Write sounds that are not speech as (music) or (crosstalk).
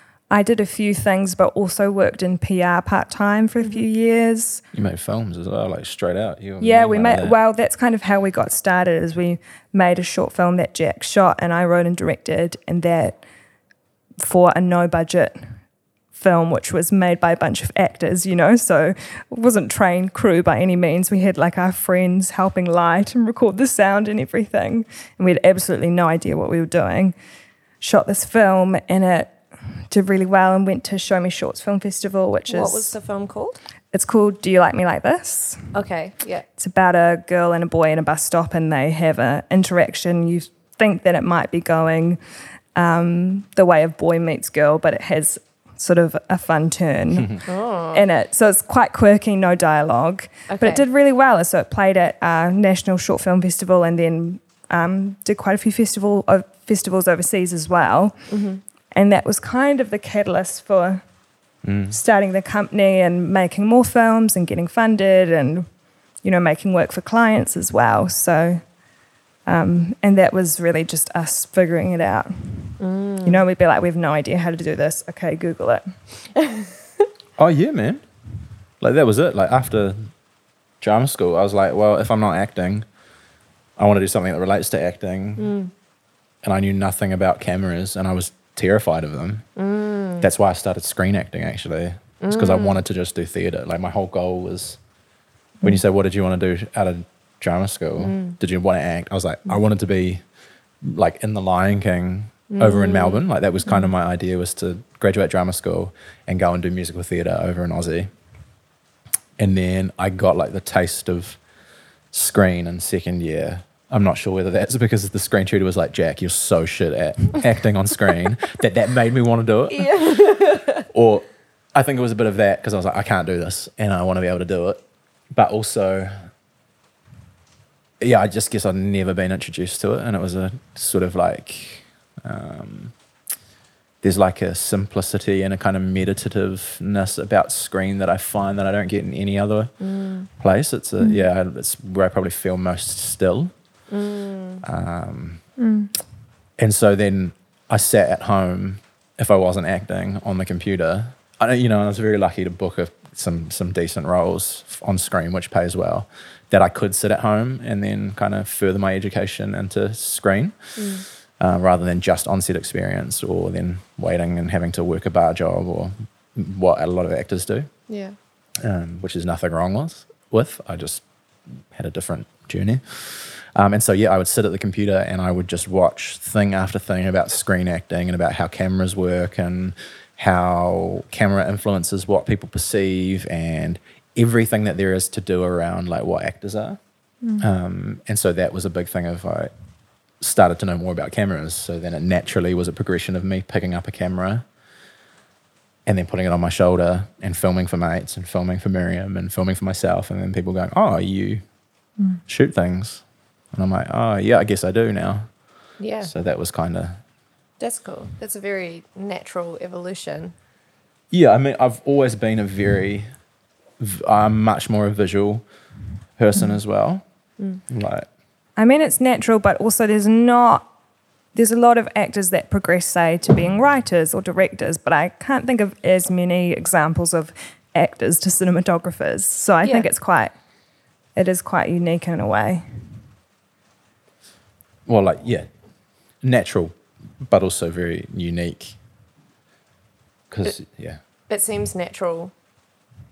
I did a few things, but also worked in PR part time for a few years. You made films as well, like straight out. You were Yeah, mean we like made. that. Well, that's kind of how we got started. Is we made a short film that Jack shot, and I wrote and directed, and that for a no budget film, which was made by a bunch of actors, you know, so it wasn't trained crew by any means. We had like our friends helping light and record the sound and everything. And we had absolutely no idea what we were doing. Shot this film and it did really well and went to Show Me Shorts Film Festival, which is What was the film called? it's called Do You Like Me Like This? Okay, yeah. It's about a girl and a boy in a bus stop, and they have a interaction. You think that it might be going um, the way of boy meets girl, but it has sort of a fun turn (laughs) in it. So it's quite quirky, no dialogue, but Okay. it did really well. So it played at uh, National Short Film Festival, and then um, did quite a few festival uh, festivals overseas as well. Mm-hmm. And that was kind of the catalyst for starting the company and making more films and getting funded and you know making work for clients as well so um, and that was really just us figuring it out you know we'd be like we have no idea how to do this okay google it Oh yeah, man. Like that was it. Like after drama school, I was like, well, if I'm not acting, I want to do something that relates to acting. And I knew nothing about cameras, and I was terrified of them. That's why I started screen acting. Actually, it's because I wanted to just do theater. Like my whole goal was, when you said, "What did you want to do out of drama school? Did you want to act?" I was like, I wanted to be like in the Lion King over in Melbourne. Like that was kind of my idea was to graduate drama school and go and do musical theatre over in Aussie. And then I got like the taste of screen in second year. I'm not sure whether that's (laughs) because the screen tutor was like, Jack, you're so shit at acting on screen that that made me want to do it. or I think it was a bit of that because I was like, I can't do this and I want to be able to do it. But also, yeah, I just guess I'd never been introduced to it, and it was a sort of like um, there's like a simplicity and a kind of meditativeness about screen that I find that I don't get in any other place. It's a yeah, I- it's where I probably feel most still. Um, And so then I sat at home if I wasn't acting on the computer. I don't- you know, I was very lucky to book a, some some decent roles f- on screen, which pays well. That I could sit at home and then kind of further my education into screen, uh, rather than just on-set experience or then waiting and having to work a bar job or what a lot of actors do Yeah. um, which is nothing wrong with. With I just had a different journey, um, and so yeah, I would sit at the computer and I would just watch thing after thing about screen acting and about how cameras work and how camera influences what people perceive and everything that there is to do around like what actors are. Um, and so that was a big thing of I started to know more about cameras. So then it naturally was a progression of me picking up a camera and then putting it on my shoulder and filming for mates and filming for Miriam and filming for myself. And then people going, Oh, you shoot things. And I'm like, Oh, yeah, I guess I do now. Yeah. So that was kind of, That's cool. That's a very natural evolution. yeah, I mean, I've always been a very, v- I'm much more a visual person as well. Mm. Like, i mean it's natural but also there's not there's a lot of actors that progress say to being writers or directors but i can't think of as many examples of actors to cinematographers so i Yeah. think it's quite it is quite unique in a way well, like, yeah, natural, but also very unique. Because, yeah. It seems natural